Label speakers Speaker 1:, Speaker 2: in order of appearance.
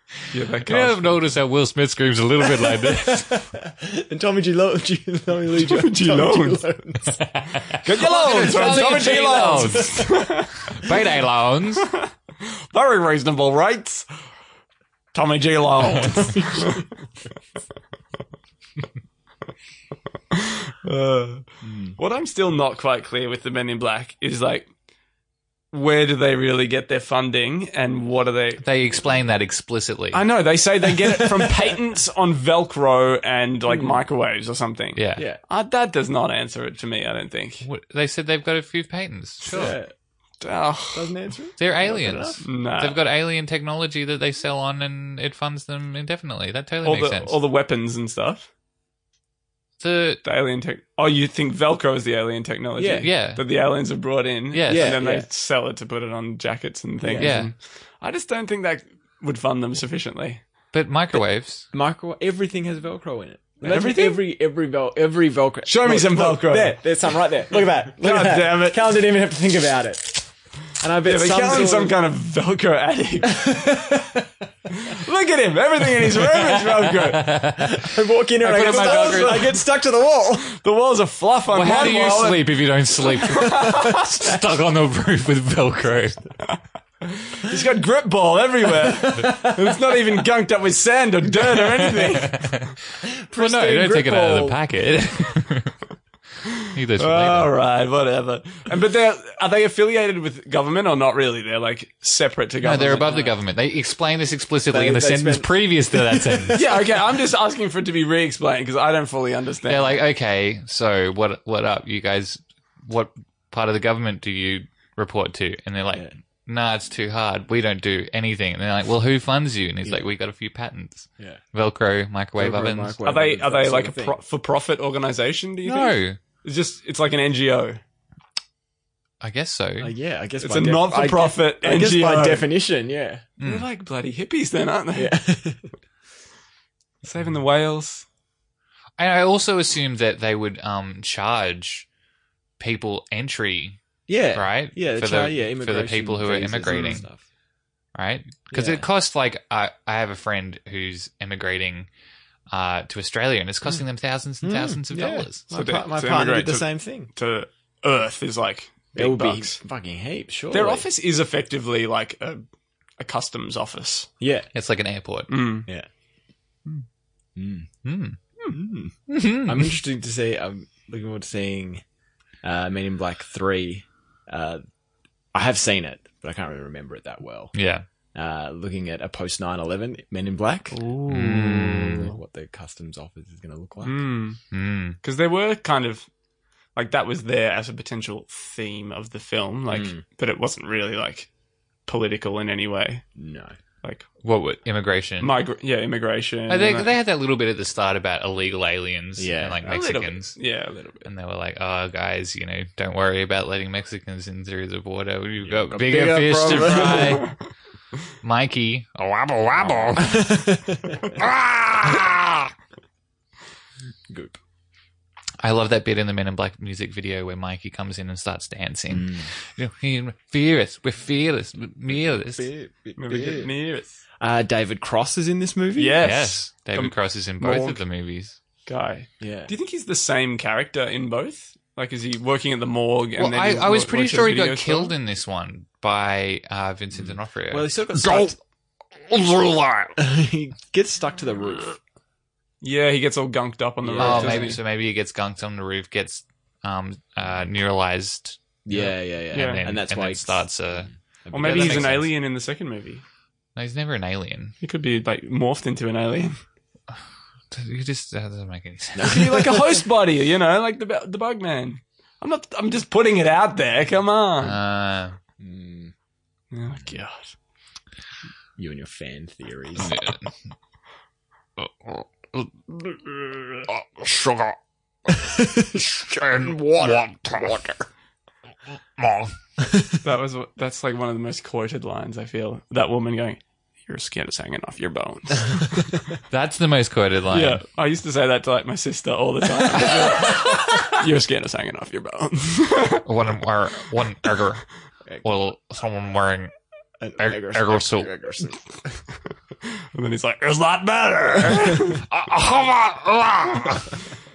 Speaker 1: yeah
Speaker 2: You
Speaker 1: that
Speaker 2: know,
Speaker 1: cast.
Speaker 2: I've noticed how Will Smith screams a little bit like this.
Speaker 3: and Tommy G. Lo- G- Tommy Lee Jones.
Speaker 1: Tommy G. Lones.
Speaker 3: Lones.
Speaker 1: Get your loans from
Speaker 2: Tommy
Speaker 1: Tommy
Speaker 2: G.
Speaker 1: G. Loans.
Speaker 2: Payday loans.
Speaker 1: Very reasonable rates. Tommy G. Loans. Uh, what I'm still not quite clear with the Men in Black is like, where do they really get their funding, and what are they?
Speaker 2: They explain that explicitly.
Speaker 1: I know they say they get it from patents on Velcro and like
Speaker 3: Hmm.
Speaker 1: microwaves or something.
Speaker 2: yeah.
Speaker 3: Yeah.
Speaker 1: Uh, that does not answer it to me. I don't think.
Speaker 2: What- they said they've got a few patents. Sure.
Speaker 3: Yeah.
Speaker 1: Oh,
Speaker 3: Doesn't answer it.
Speaker 2: They're
Speaker 3: enough.
Speaker 2: aliens.
Speaker 1: nah.
Speaker 2: They've got alien technology that they sell on and it funds them indefinitely. That totally
Speaker 1: all
Speaker 2: makes
Speaker 1: the
Speaker 2: sense.
Speaker 1: all the weapons and stuff.
Speaker 2: The-
Speaker 1: The alien tech. Oh, you think Velcro is the alien technology?
Speaker 3: Yeah.
Speaker 2: yeah.
Speaker 1: That the aliens have brought in.
Speaker 2: Yes.
Speaker 1: And
Speaker 3: Yeah,
Speaker 1: then
Speaker 3: yeah.
Speaker 1: they sell it to put it on jackets and things.
Speaker 2: Yeah.
Speaker 1: and I just don't think that would fund them sufficiently.
Speaker 2: but microwaves.
Speaker 3: Micro. Everything has Velcro in it. Imagine
Speaker 1: Everything?
Speaker 3: Every every vel- every Velcro.
Speaker 1: Show me some Velcro.
Speaker 3: There, there's some right there. Look at that. Look
Speaker 1: God
Speaker 3: at that.
Speaker 1: damn it.
Speaker 3: Callum didn't even have to think about it. And I
Speaker 1: Yeah,
Speaker 3: bet
Speaker 1: but
Speaker 3: some,
Speaker 1: Callan's
Speaker 3: sort
Speaker 1: some
Speaker 3: of-
Speaker 1: kind of Velcro addict. Look at him. Everything in his room is Velcro.
Speaker 3: I walk in here and I,
Speaker 2: put
Speaker 3: get
Speaker 2: on my
Speaker 3: stuck,
Speaker 2: Velcro.
Speaker 3: I get stuck to the wall.
Speaker 1: The walls are fluff on
Speaker 2: Well,
Speaker 1: one
Speaker 2: how do you
Speaker 1: wall. and-
Speaker 2: sleep if you don't sleep? Stuck on the roof with Velcro.
Speaker 1: He's got grip ball everywhere. it's not even gunked up with sand or dirt or anything.
Speaker 2: Well, no, you don't take it out of the
Speaker 3: Grip
Speaker 2: packet. Need those for later.
Speaker 1: All right, whatever. And but they're are they affiliated with government or not really? They're like separate to
Speaker 2: No,
Speaker 1: government.
Speaker 2: they're above the government. They explain this explicitly
Speaker 3: They-
Speaker 2: in the
Speaker 3: they
Speaker 2: sentence
Speaker 3: spent-
Speaker 2: previous to that sentence.
Speaker 1: yeah, okay. I'm just asking for it to be re-explained because I don't fully understand.
Speaker 2: They're like, okay, so what? What up, you guys? What part of the government do you report to? And they're like,
Speaker 3: Yeah.
Speaker 2: nah, it's too hard. We don't do anything. And they're like, well, who funds you? And he's like, we got a few patents,
Speaker 3: Yeah.
Speaker 2: Velcro, microwave
Speaker 3: Velcro,
Speaker 2: ovens.
Speaker 3: microwave
Speaker 1: are they
Speaker 3: ovens,
Speaker 1: are
Speaker 3: that
Speaker 1: they
Speaker 3: sort
Speaker 1: like a
Speaker 3: of thing.
Speaker 1: pro- for-profit organization? Do you think?
Speaker 2: No,
Speaker 1: It's just it's like an NGO.
Speaker 2: I guess so.
Speaker 3: Uh, yeah, I guess
Speaker 1: It's
Speaker 3: by
Speaker 1: a
Speaker 3: def-
Speaker 1: not-for-profit
Speaker 3: I guess, I guess by
Speaker 1: NGO.
Speaker 3: definition, yeah.
Speaker 2: Hmm.
Speaker 1: They're like bloody hippies, then, aren't they?
Speaker 3: Yeah.
Speaker 1: Saving the whales.
Speaker 2: And I also assumed that they would um, charge people entry,
Speaker 3: Yeah.
Speaker 2: right?
Speaker 3: Yeah, the
Speaker 2: for
Speaker 3: child-
Speaker 2: the,
Speaker 3: yeah,
Speaker 2: for the
Speaker 3: immigration
Speaker 2: people who are
Speaker 3: visas and
Speaker 2: immigrating,
Speaker 3: stuff.
Speaker 2: right? Because
Speaker 3: Yeah.
Speaker 2: it costs like I, I have a friend who's immigrating uh, to Australia, and it's costing them thousands and
Speaker 3: Mm,
Speaker 2: thousands of
Speaker 3: yeah.
Speaker 2: dollars.
Speaker 3: My,
Speaker 1: So they-
Speaker 3: par- my
Speaker 1: so
Speaker 3: partner
Speaker 1: immigrate
Speaker 3: did the
Speaker 1: to-
Speaker 3: same thing.
Speaker 1: to Earth is like
Speaker 3: It
Speaker 1: big
Speaker 3: would be
Speaker 1: bucks.
Speaker 3: fucking heaps, sure.
Speaker 1: Their office is effectively like a, a customs office.
Speaker 3: Yeah.
Speaker 2: It's like an airport.
Speaker 1: Mm.
Speaker 3: Mm.
Speaker 2: Mm.
Speaker 1: Hmm.
Speaker 3: Mm.
Speaker 2: Mhm.
Speaker 3: I'm interested to see. I'm looking forward to seeing uh, Men in Black Three. Uh, I have seen it, but I can't really remember it that well.
Speaker 2: yeah.
Speaker 3: Uh, looking at a post 9/11 Men in Black,
Speaker 2: Mm.
Speaker 3: what the customs office is going to look like.
Speaker 2: Mm.
Speaker 1: Because there Hmm. were kind of like that was there as a potential theme of the film, like,
Speaker 3: Mm.
Speaker 1: but it wasn't really like political in any way.
Speaker 3: No,
Speaker 1: Like,
Speaker 2: What would immigration?
Speaker 1: migra- yeah, immigration.
Speaker 2: I think
Speaker 1: and
Speaker 2: they had that little bit at the start about illegal aliens
Speaker 3: Yeah.
Speaker 2: and like
Speaker 1: A little bit.
Speaker 2: Mexicans.
Speaker 1: Yeah, a little bit.
Speaker 2: And they were like, "Oh, guys, you know, don't worry about letting Mexicans in through the border. We've
Speaker 3: Yeah,
Speaker 2: got
Speaker 3: got
Speaker 2: bigger,
Speaker 3: bigger
Speaker 2: fish to
Speaker 3: problems."
Speaker 2: fry." Mikey, Oh. wobble wobble. Oh. Ah!
Speaker 3: goop.
Speaker 2: I love that bit in the Men in Black music video where Mikey comes in and starts dancing. We're fearless. We're fearless. We're fearless. Yes.
Speaker 1: Maybe get near it.
Speaker 3: Uh, David Cross is in this movie.
Speaker 1: Yes.
Speaker 2: David
Speaker 1: Um,
Speaker 2: Cross is in both
Speaker 1: Morg.
Speaker 2: of the movies.
Speaker 1: Guy.
Speaker 3: yeah.
Speaker 1: Do you think he's the same character in both? Like, is he working at the morgue? And
Speaker 2: Well,
Speaker 1: then
Speaker 2: I,
Speaker 1: he's
Speaker 2: I was
Speaker 1: wo-
Speaker 2: pretty
Speaker 1: working
Speaker 2: sure he
Speaker 1: at a
Speaker 2: got
Speaker 1: video store?
Speaker 2: killed in this one by uh, Vincent D'Onofrio.
Speaker 3: Well, he sort of
Speaker 2: Go.
Speaker 3: got stuck. he gets stuck to the roof.
Speaker 1: Yeah, he gets all gunked up on the
Speaker 3: Yeah.
Speaker 1: roof.
Speaker 2: oh,
Speaker 1: doesn't
Speaker 2: maybe
Speaker 1: he?
Speaker 2: so. Maybe he gets gunked on the roof, gets um, uh, neuralized,
Speaker 3: Yeah, yeah, yeah.
Speaker 1: Yeah.
Speaker 3: And,
Speaker 2: and
Speaker 3: that's
Speaker 2: and
Speaker 3: why
Speaker 2: then
Speaker 3: it
Speaker 2: starts. Uh,
Speaker 1: Or maybe
Speaker 2: Yeah, that
Speaker 1: he's an
Speaker 2: makes sense.
Speaker 1: alien in the second movie.
Speaker 2: no, he's never an alien.
Speaker 1: He could be like morphed into an alien.
Speaker 2: You just that doesn't make any sense.
Speaker 3: No.
Speaker 1: Could be like a host body, you know, like the bu- the bug man. I'm not. I'm just putting it out there. Come on.
Speaker 2: Uh,
Speaker 3: Mm,
Speaker 1: oh god.
Speaker 3: you and your fan theories.
Speaker 2: sugar and water.
Speaker 1: That was what- that's like one of the most quoted lines. I feel that woman going, "Your skin is hanging off your bones."
Speaker 2: That's the most quoted line.
Speaker 1: Yeah, I used to say that to like my sister all the time. your skin is hanging off your bones.
Speaker 2: One, wear, one egger. Well, someone wearing
Speaker 3: An
Speaker 2: Egg-
Speaker 3: Eggerson-
Speaker 2: Eggerson.
Speaker 3: Eggerson.
Speaker 1: and then he's like, "It's not better."